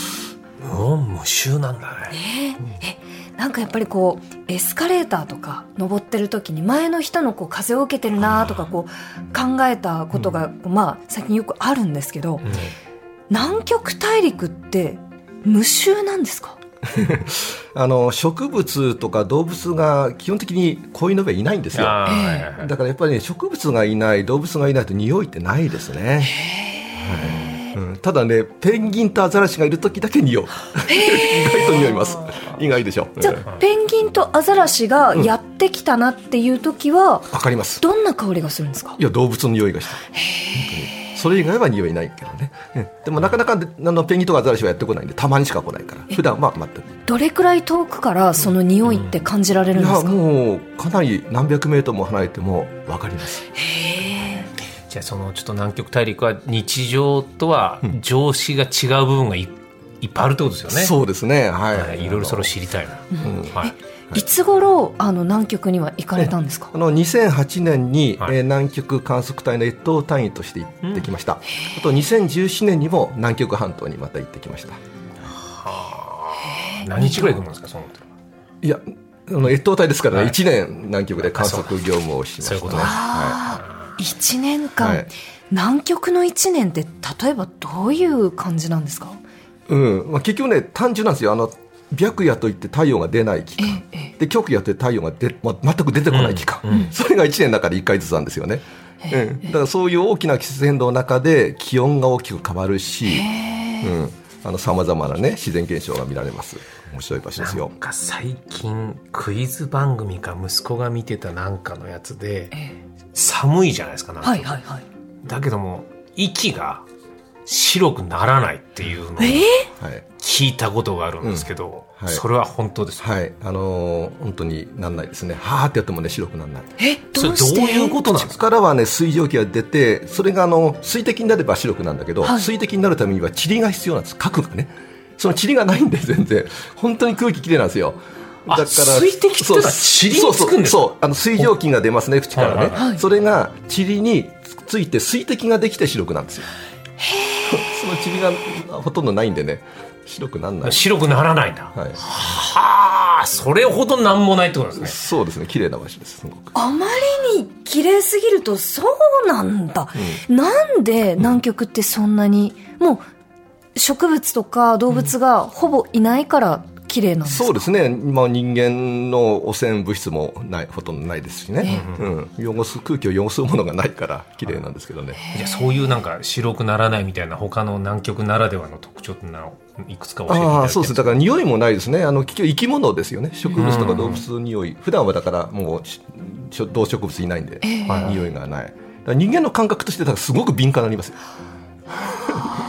無音無臭なんだねなんかやっぱりこうエスカレーターとか登ってる時に前の人のこう風を受けてるなとかこう考えたことが、まあ最近よくあるんですけど、南極大陸って無臭なんですかあの、植物とか動物が基本的に氷の上いないんですよ。あーええはいはいだからやっぱりね、植物がいない、動物がいないと匂いってないですね。はいうん、ただね、ペンギンとアザラシがいる時だけ匂う。 意外と匂います。意外でしょ。じゃうんあペンギンとアザラシがやってきたなっていう時は、わかります。どんな香りがするんですかいや動物の匂いがした本当にそれ以外は匂いないけどね、うんでもなかなかあのペンギンとかアザラシはやってこないんでたまにしか来ないから普段は全くどれくらい遠くからその匂いって感じられるんでいすやか、もうかなり何百メートルも離れても分かりますじゃあそのちょっと南極大陸は日常とは常識が違う部分がい,、っぱいあるってことですよねそうですねはい、はいいろいろそれを知りたいな、はい、い、つ頃あの南極には行かれたんですか、あの2008年に、はいえー南極観測隊の越冬隊員として行ってきました、あと2017年にも南極半島にまた行ってきました何日ぐらい行くもんですかその時いやあの越冬隊ですからね、はい1年南極で観測業務をしました、そういね、うことねああ1年間、はい南極の1年って例えばどういう感じなんですかうんまあ、結局ね単純なんですよあの白夜といって太陽が出ない期間で極夜といって太陽がで、まあ、全く出てこない期間、それが1年の中で1回ずつなんですよね、うん、だからそういう大きな季節変動の中で気温が大きく変わるしさまざまな、ね、自然現象が見られます面白い場所ですなんよか最近クイズ番組か息子が見てたなんかのやつで寒いじゃないですかなんかはいはいはいだけども息が白くならないっていうのをえー、はい、聞いたことがあるんですけど、うんはいそれは本当です、はい、あのー本当になんないですね。はーってやってもね、白くならない。えそれどうしてどういうことなんです口かからはね、水蒸気が出て、それがあの水滴になれば白くなるんだけど、はい水滴になるためには塵が必要なんです。核がね。その塵がないんで、全然。本当に空気きれいなんですよ。あ水滴ってのは塵につくんですかそうそうそうあの水蒸気が出ますね口からね、はいはいはいそれが塵について水滴ができて白くなるんですよ その塵がほとんどないんでね白くなんない、白くならないんだはい、はあそれほどなんもないってことですねそうですね綺麗な場所ですすごくあまりに綺麗すぎるとそうなんだ、なんで南極ってそんなに、もう植物とか動物がほぼいないから綺麗なんですか、そうですね、まあ、人間の汚染物質もないほとんどないですしね、うん、汚す空気を汚すものがないから綺麗なんですけどね、じゃあそういうなんか白くならないみたいな他の南極ならではの特徴っていうのをいくつか教えていただきあたあいそうですねだから匂いもないですねあの結局生き物ですよね植物とか動物の匂い、普段はだからもうししょ動植物いないんで、はい匂いがないだから人間の感覚としてだからすごく敏感になりますよ